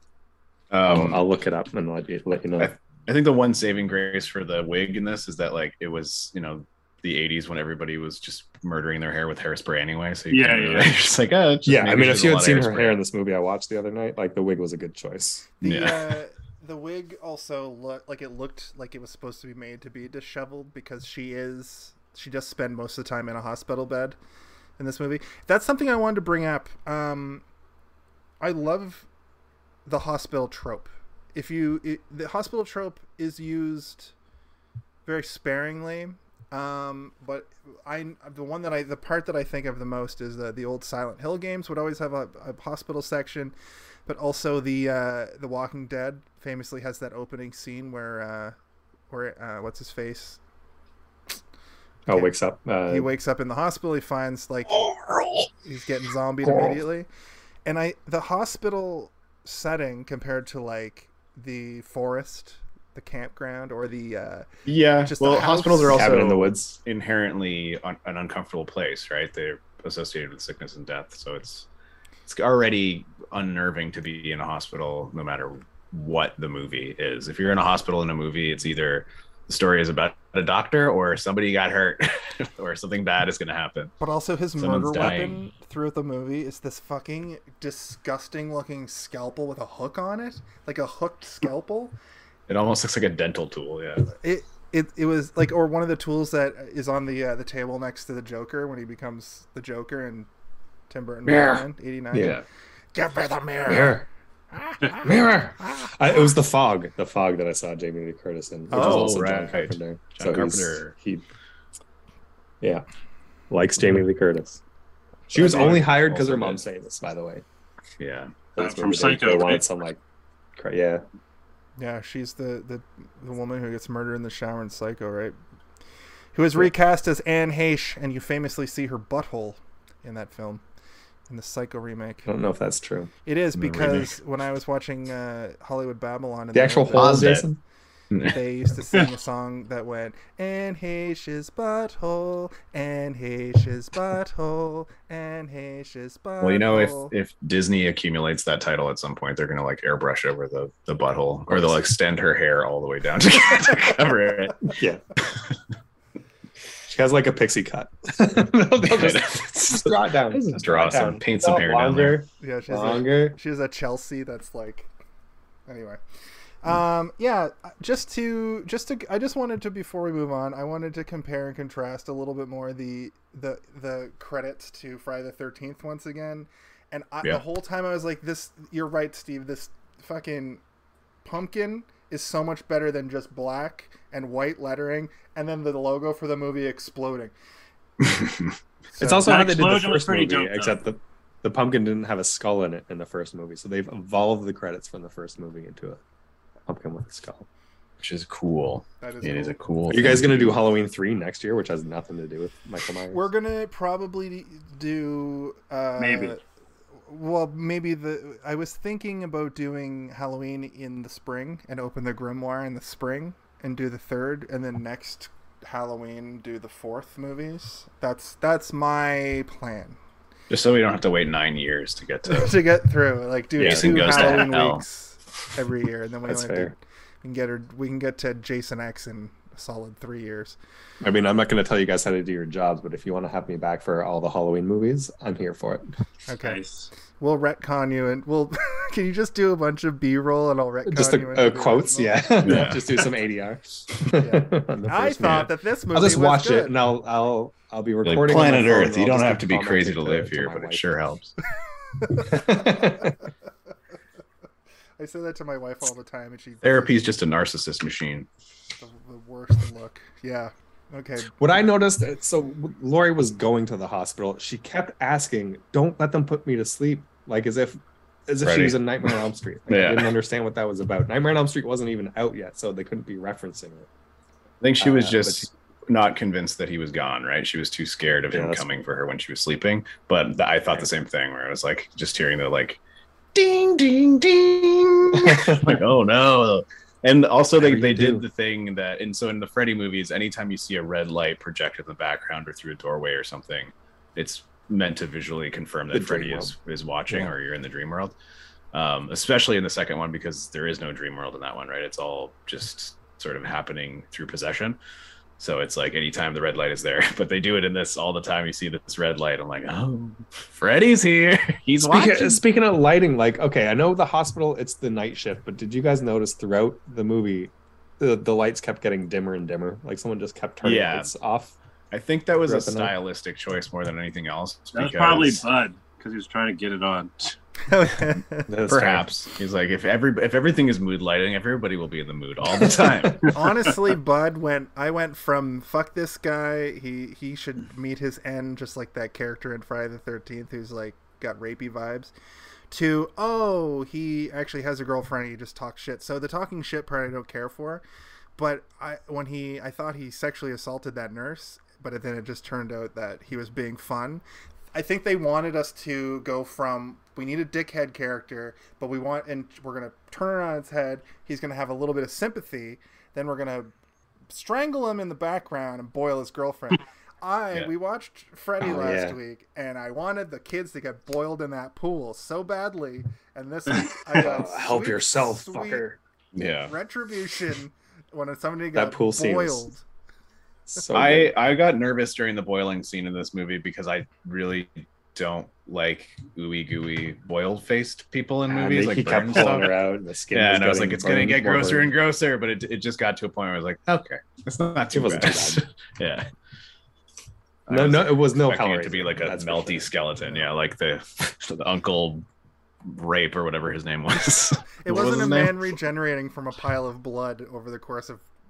Um, I'll, I'll look it up and let you let you know. I- I think the one saving grace for the wig in this is that like it was, you know, the 80s when everybody was just murdering their hair with hairspray anyway. So you Yeah, can't really- yeah. just like, oh, just- yeah, I mean, if you had seen her hair in this movie I watched the other night, like the wig was a good choice. The Yeah. uh, the wig also looked like it looked like it was supposed to be made to be disheveled because she is she does spend most of the time in a hospital bed in this movie. That's something I wanted to bring up. Um, I love the hospital trope. If you it, the hospital trope is used very sparingly, um, but I the one that I the part that I think of the most is the the old Silent Hill games would always have a, a hospital section, but also the uh, the Walking Dead famously has that opening scene where uh, where uh, what's his face Oh, Okay. wakes up. Uh, he wakes up in the hospital he finds like he's getting zombied immediately and i the hospital setting compared to like the forest the campground or the uh Yeah. Just well, house. hospitals are also cabin in the woods. inherently un- an uncomfortable place, right? They're associated with sickness and death, so it's it's already unnerving to be in a hospital, no matter what the movie is. If you're in a hospital in a movie, it's either the story is about a doctor or somebody got hurt or something bad is going to happen. but also his Someone's murder dying. weapon throughout the movie is this fucking disgusting looking scalpel with a hook on it like a hooked scalpel It almost looks like a dental tool. Yeah. it it, it was like or one of the tools that is on the uh, the table next to the joker when he becomes the joker and tim burton Mirror. 89 Yeah. give me the mirror Mirror. Mirror. I, it was the fog. The fog that I saw Jamie Lee Curtis in. Which Oh, was also right. John Carpenter. John he's- Carpenter. He. Yeah. Likes Jamie Lee Curtis. She was only hired because her mom mom's did. saying this, by the way. Yeah. Uh, This from Psycho, They wanted right? some like, cra- yeah. Yeah, she's the, the the woman who gets murdered in the shower in Psycho, right? Who is recast as Anne Heche, and you famously see her butthole in that film, in the Psycho remake. I don't know if that's true. It is In the because when I was watching uh, Hollywood Babylon, in The actual old hole, Pause. Jason. they used to sing a song that went Anne Heche's butthole, Anne Heche's butthole, Anne Heche's butthole. Well, you know, if if Disney accumulates that title at some point, they're gonna like airbrush over the the butthole, or they'll extend her hair all the way down to, to cover it. Yeah. she has like a pixie cut. They'll just, just draw it down. Just draw it some- down. paint some hair down there. longer, yeah, she's a, longer. She has a Chelsea that's like anyway. Um yeah, just to just to I just wanted to before we move on, I wanted to compare and contrast a little bit more the the the credits to Friday the 13th once again. And I, Yeah. the whole time I was like this you're right Steve, this fucking pumpkin is so much better than just black and white lettering and then the logo for the movie exploding. It's also how they did the first movie, dope, except the the pumpkin didn't have a skull in it in the first movie, so they've evolved the credits from the first movie into a pumpkin with a skull. which is cool. that is It is cool. a cool. Are you guys gonna do Halloween three next year, which has nothing to do with Michael Myers? We're gonna probably do uh, Maybe. Well, maybe the I was thinking about doing Halloween in the spring and open the grimoire in the spring and do the third, and then next Halloween do the fourth movies. That's that's my plan just so we don't have to wait nine years to get to. to get through. Like do Jason two Goes to Halloween weeks every year, and then we only do, we can get her we can get to Jason X in a solid three years. I mean, I'm not going to tell you guys how to do your jobs, but if you want to have me back for all the Halloween movies, I'm here for it. Okay, Nice. we'll retcon you, and we'll. can you just do a bunch of B-roll and I'll retcon Just you? a, into uh, quotes, yeah. Yeah. Just do some ADR. on the I thought minute. that this movie. I'll just was watch good. it, and I'll I'll I'll be recording. on my planet Earth. and You don't have to be crazy to commenting live here, my but it sure helps. I say that to my wife all the time, and she Therapy is just a narcissist machine. The, the worst look. Yeah. Okay. What I noticed, uh, so Laurie was going to the hospital. She kept asking, "Don't let them put me to sleep," like as if, as if she was in Nightmare on Elm Street. Like, Yeah. I didn't understand what that was about. Nightmare on Elm Street wasn't even out yet, so they couldn't be referencing it. I think she was Uh, just not convinced that he was gone, right? She was too scared of Yeah, him that's- coming for her when she was sleeping. But th- I thought the same thing where I was like just hearing the like ding ding ding like oh no. And also they, they do. did the thing that and so in the Freddy movies, anytime you see a red light projected in the background or through a doorway or something, it's meant to visually confirm The that Freddy is is watching Yeah. or you're in the dream world. Um, especially in the second one because there is no dream world in that one, right? It's all just sort of happening through possession. So it's like anytime the red light is there, but they do it in this all the time. You see this red light. I'm like, oh, Freddy's here. He's watching. Speaking, speaking of lighting, like okay, I know the hospital it's the night shift, but did you guys notice throughout the movie the, the lights kept getting dimmer and dimmer? Like someone just kept turning Yeah. lights off. I think that was a Throughout night. stylistic choice more than anything else. That was because probably Bud because he was trying to get it on. Perhaps he's like, if every if everything is mood lighting, everybody will be in the mood all the time. Honestly, Bud went. I went from fuck this guy. He he should meet his end, just like that character in Friday the Thirteenth, who's like got rapey vibes. To oh, he actually has a girlfriend. He just talks shit. So the talking shit part I don't care for. But I when he I thought he sexually assaulted that nurse, but then it just turned out that he was being fun. I think they wanted us to go from we need a dickhead character, but we want and we're gonna turn it on its head. He's gonna have a little bit of sympathy. Then we're gonna strangle him in the background and boil his girlfriend. I Yeah. we watched Freddy Oh, last yeah. week, and I wanted the kids to get boiled in that pool so badly. And this I got help yourself, sweet fucker. yeah. Retribution when somebody That got pool scene was boiled. So I. I got nervous during the boiling scene in this movie because I really don't like ooey gooey boiled faced people in ah, movies they- like he kept pulling her out, and the skin. Yeah, was and I was like, it's gonna get grosser burned. and grosser, but it, it just got to a point where I was like, okay, it's not too It wasn't bad. yeah. No, no, it was no expecting it to be like a melty sure. skeleton, yeah, like the, the Uncle Rape or whatever his name was. It What was wasn't a his name? man regenerating from a pile of blood over the course of